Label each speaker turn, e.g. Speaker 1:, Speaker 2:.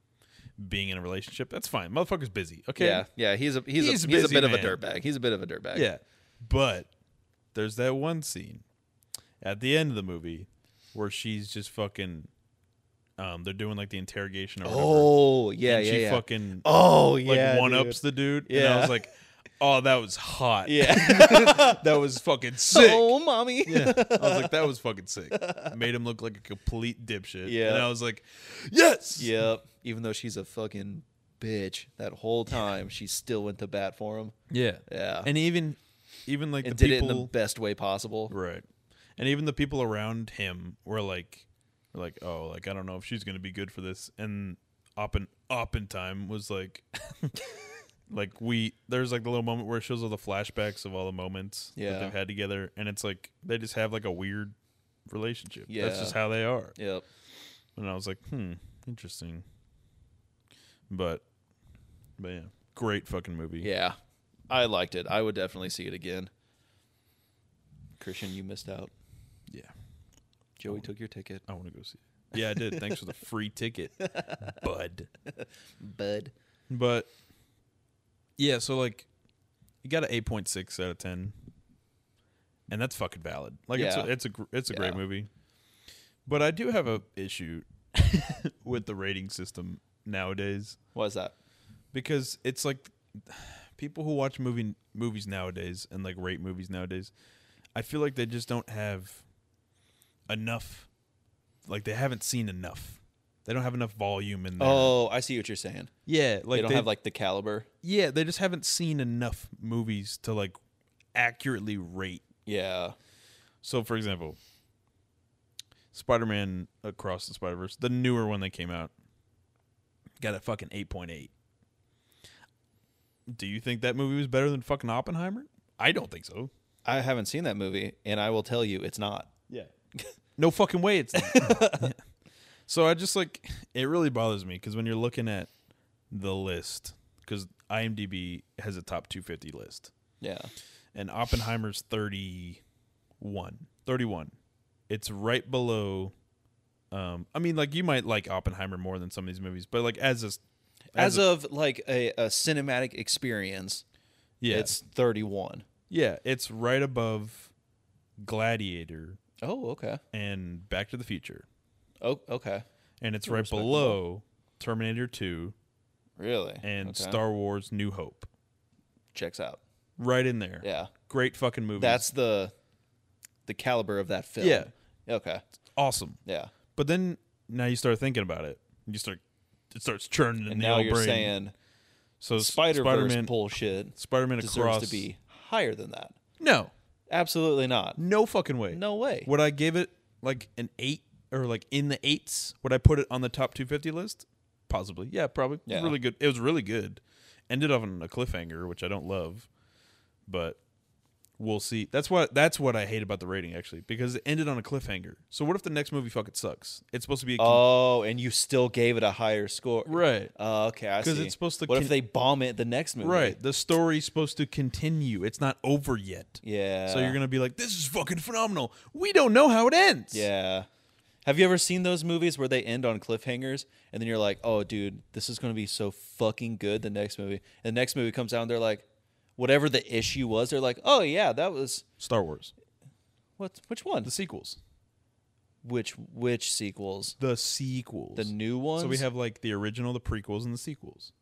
Speaker 1: being in a relationship. That's fine. Motherfucker's busy. Okay.
Speaker 2: Yeah. Yeah. He's a he's,
Speaker 1: He's
Speaker 2: a
Speaker 1: a
Speaker 2: he's a
Speaker 1: busy
Speaker 2: bit of a
Speaker 1: man.
Speaker 2: dirtbag. He's a bit of a dirtbag.
Speaker 1: Yeah. But there's that one scene at the end of the movie where she's just fucking. Um, they're doing like the interrogation or whatever.
Speaker 2: Oh, yeah,
Speaker 1: and
Speaker 2: yeah.
Speaker 1: she
Speaker 2: yeah.
Speaker 1: fucking
Speaker 2: oh, yeah.
Speaker 1: like one
Speaker 2: dude.
Speaker 1: ups the dude. And
Speaker 2: Yeah.
Speaker 1: I was like, oh, that was hot.
Speaker 2: Yeah.
Speaker 1: that was fucking sick.
Speaker 2: Oh, mommy.
Speaker 1: Yeah. I was like, that was fucking sick. Made him look like a complete dipshit.
Speaker 2: Yeah.
Speaker 1: And I was like, yes.
Speaker 2: Yep. Even though she's a fucking bitch that whole time, she still went to bat for him.
Speaker 1: Yeah.
Speaker 2: Yeah. And,
Speaker 1: And even even like the
Speaker 2: did
Speaker 1: people
Speaker 2: it in the best way possible.
Speaker 1: Right. And even the people around him were like were like, oh, like I don't know if she's gonna be good for this and Oppen Oppentime was like like we there's like the little moment where it shows all the flashbacks of all the moments
Speaker 2: Yeah.
Speaker 1: that they've had together and it's like they just have like a weird relationship. That's
Speaker 2: Yeah.
Speaker 1: just how they are.
Speaker 2: Yep.
Speaker 1: And I was like, hmm, interesting. But but yeah. Great fucking movie.
Speaker 2: Yeah. I liked it. I would definitely see it again. Christian, you missed out.
Speaker 1: Yeah.
Speaker 2: Joey took your ticket.
Speaker 1: I wanna go see it. Yeah, I did. Thanks for the free ticket, bud.
Speaker 2: Bud.
Speaker 1: But yeah, so like you got an eight point six out of ten, and that's fucking valid. Like it's
Speaker 2: Yeah.
Speaker 1: a, it's a gr- it's a great
Speaker 2: Yeah.
Speaker 1: movie. But I do have a issue with the rating system nowadays
Speaker 2: Why is that?
Speaker 1: because it's like people who watch movie movies nowadays and like rate movies nowadays. I feel like they just don't have enough. Like they haven't seen enough. They don't have enough volume in there.
Speaker 2: Oh, I see what you're saying.
Speaker 1: yeah, like
Speaker 2: they don't have like the caliber.
Speaker 1: yeah, they just haven't seen enough movies to like accurately rate.
Speaker 2: Yeah.
Speaker 1: So, for example, Spider Man Across the Spider Verse, the newer one that came out, got a fucking 8.8. Do you think that movie was better than fucking Oppenheimer? I don't think so.
Speaker 2: I haven't seen that movie, and I will tell you it's not.
Speaker 1: Yeah. no fucking way it's not. Yeah. So I just like it really bothers me because when you're looking at the list, because IMDb has a top 250 list.
Speaker 2: Yeah.
Speaker 1: and Oppenheimer's 31. 31. It's right below um I mean like you might like Oppenheimer more than some of these movies, but like as a
Speaker 2: As, of like a, a cinematic experience,
Speaker 1: yeah,
Speaker 2: it's 31.
Speaker 1: yeah, it's right above Gladiator
Speaker 2: Oh, okay.
Speaker 1: and Back to the Future.
Speaker 2: Oh, okay.
Speaker 1: And it's right
Speaker 2: Respectable.
Speaker 1: below Terminator 2
Speaker 2: Really?
Speaker 1: and
Speaker 2: Okay.
Speaker 1: Star Wars New Hope.
Speaker 2: checks out.
Speaker 1: Right in there.
Speaker 2: Yeah.
Speaker 1: Great fucking movie.
Speaker 2: That's the the caliber of that film.
Speaker 1: Yeah.
Speaker 2: Okay.
Speaker 1: awesome.
Speaker 2: Yeah.
Speaker 1: But then now you start thinking about it. You start it starts churning in
Speaker 2: And
Speaker 1: the
Speaker 2: now
Speaker 1: old
Speaker 2: you're
Speaker 1: brain.
Speaker 2: saying
Speaker 1: so
Speaker 2: Spider Verse
Speaker 1: Spider-Man,
Speaker 2: bullshit
Speaker 1: Spider-Man
Speaker 2: deserves
Speaker 1: across
Speaker 2: to be higher than that.
Speaker 1: No,
Speaker 2: Absolutely not.
Speaker 1: no fucking way.
Speaker 2: No way.
Speaker 1: Would I give it like an eight or like in the eights? Would I put it on the top 250 list? Possibly. Yeah, probably. It was
Speaker 2: Yeah.
Speaker 1: Really good. It was really good. Ended up on a cliffhanger, which I don't love, but we'll see. That's what that's what I hate about the rating actually, because it ended on a cliffhanger. So what if the next movie fucking sucks? It's supposed to be a con-
Speaker 2: Oh, and you still gave it a higher score.
Speaker 1: right.
Speaker 2: Uh, okay, I see.
Speaker 1: 'Cause it's supposed to
Speaker 2: What
Speaker 1: con-
Speaker 2: if they bomb it the next movie?
Speaker 1: Right. The story's supposed to continue. It's not over yet.
Speaker 2: Yeah.
Speaker 1: So you're gonna be like, "This is fucking phenomenal." We don't know how it ends.
Speaker 2: Yeah. Have you ever seen those movies where they end on cliffhangers and then you're like, oh, dude, this is going to be so fucking good the next movie? And the next movie comes out and they're like, whatever the issue was, they're like, oh, yeah, that was.
Speaker 1: Star Wars.
Speaker 2: What? Which one?
Speaker 1: The sequels.
Speaker 2: Which which sequels?
Speaker 1: The sequels.
Speaker 2: The new ones.
Speaker 1: So we have like the original, the prequels, and the sequels.